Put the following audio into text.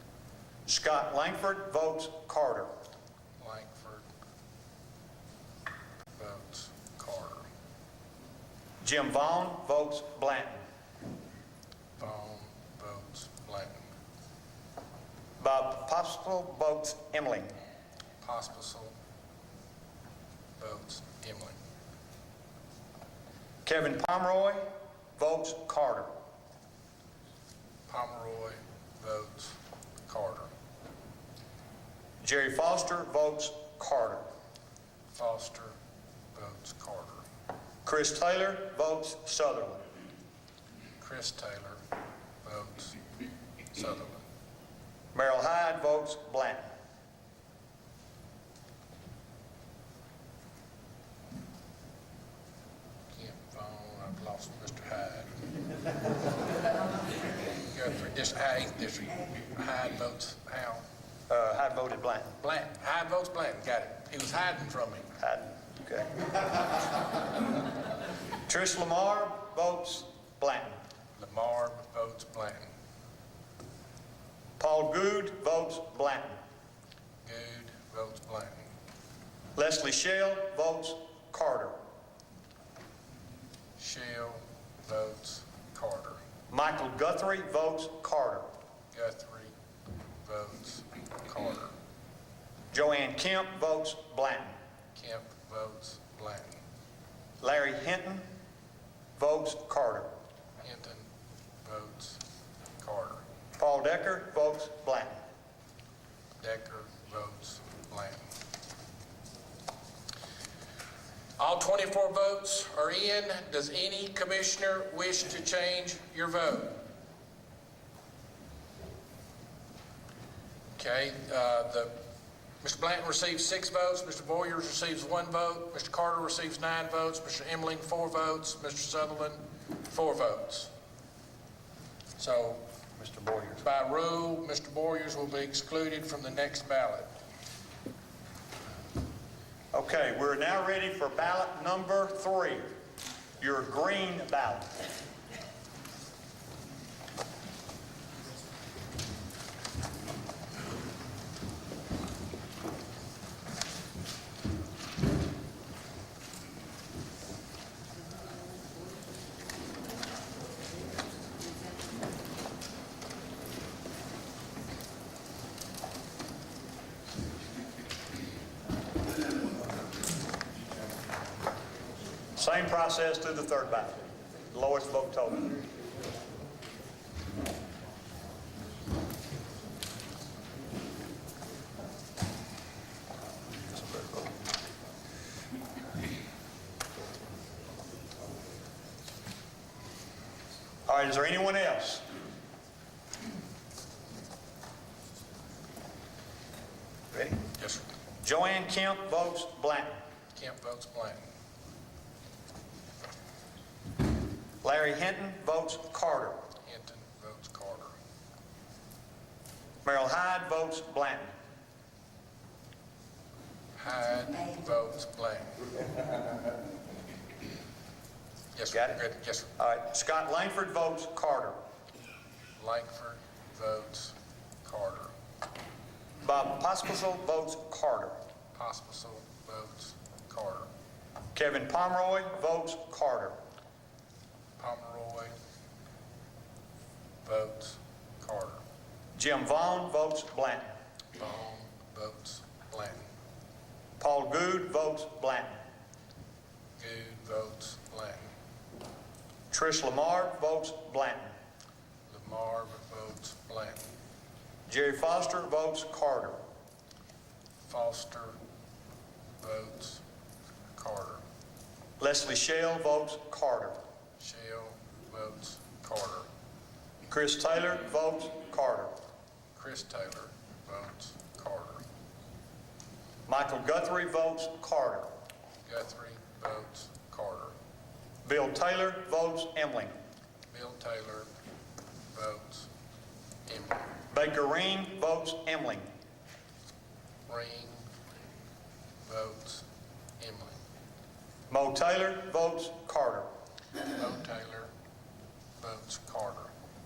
Scott Langford votes Carter. Langford votes Carter. Jim Vaughn votes Blanton. Vaughn votes Blanton. Bob Postle votes Emling. Pospisil votes Emily. Kevin Pomeroy votes Carter. Pomeroy votes Carter. Jerry Foster votes Carter. Foster votes Carter. Chris Taylor votes Sutherland. Chris Taylor votes Sutherland. Merrill Hyde votes Blanton. Kent Vaughn, I've lost Mr. Hyde. Guthrie, District, eighth district, Hyde votes Hal. Uh, Hyde voted Blanton. Blanton, Hyde votes Blanton, got it. He was hiding from me. Hyde, okay. Trish Lamar votes Blanton. Lamar votes Blanton. Paul Goode votes Blanton. Good votes Blanton. Leslie Shell votes Carter. Shell votes Carter. Michael Guthrie votes Carter. Guthrie votes Carter. Joanne Kemp votes Blanton. Kemp votes Blanton. Larry Hinton votes Carter. Hinton votes Carter. Paul Decker votes Blanton. Decker votes Blanton. All 24 votes are in. Does any commissioner wish to change your vote? Okay, uh, the, Mr. Blanton receives six votes, Mr. Boyers receives one vote, Mr. Carter receives nine votes, Mr. Emling, four votes, Mr. Sutherland, four votes. So Mr. Boyer. by rule, Mr. Boyers will be excluded from the next ballot. Okay, we're now ready for ballot number three, your green ballot. Same process through the third ballot, lowest vote total. All right, is there anyone else? Ready? Yes, sir. Joanne Kemp votes Blanton. Kemp votes Blanton. Larry Hinton votes Carter. Hinton votes Carter. Merrill Hyde votes Blanton. Hyde votes Blanton. Yes, sir. Got it? Good. Yes, sir. All right, Scott Langford votes Carter. Langford votes Carter. Bob Pospisil votes Carter. Pospisil votes Carter. Kevin Pomeroy votes Carter. Pomeroy votes Carter. Jim Vaughn votes Blanton. Vaughn votes Blanton. Paul Goode votes Blanton. Good votes Blanton. Trish Lamar votes Blanton. Lamar votes Blanton. Jerry Foster votes Carter. Foster votes Carter. Leslie Shell votes Carter. Shell votes Carter. Chris Taylor votes Carter. Chris Taylor votes Carter. Michael Guthrie votes Carter. Guthrie votes Carter. Bill Taylor votes Emling. Bill Taylor votes Emily. Baker Reen votes Emling. Green votes Emily. Mo Taylor votes Carter. Bo Taylor votes Carter.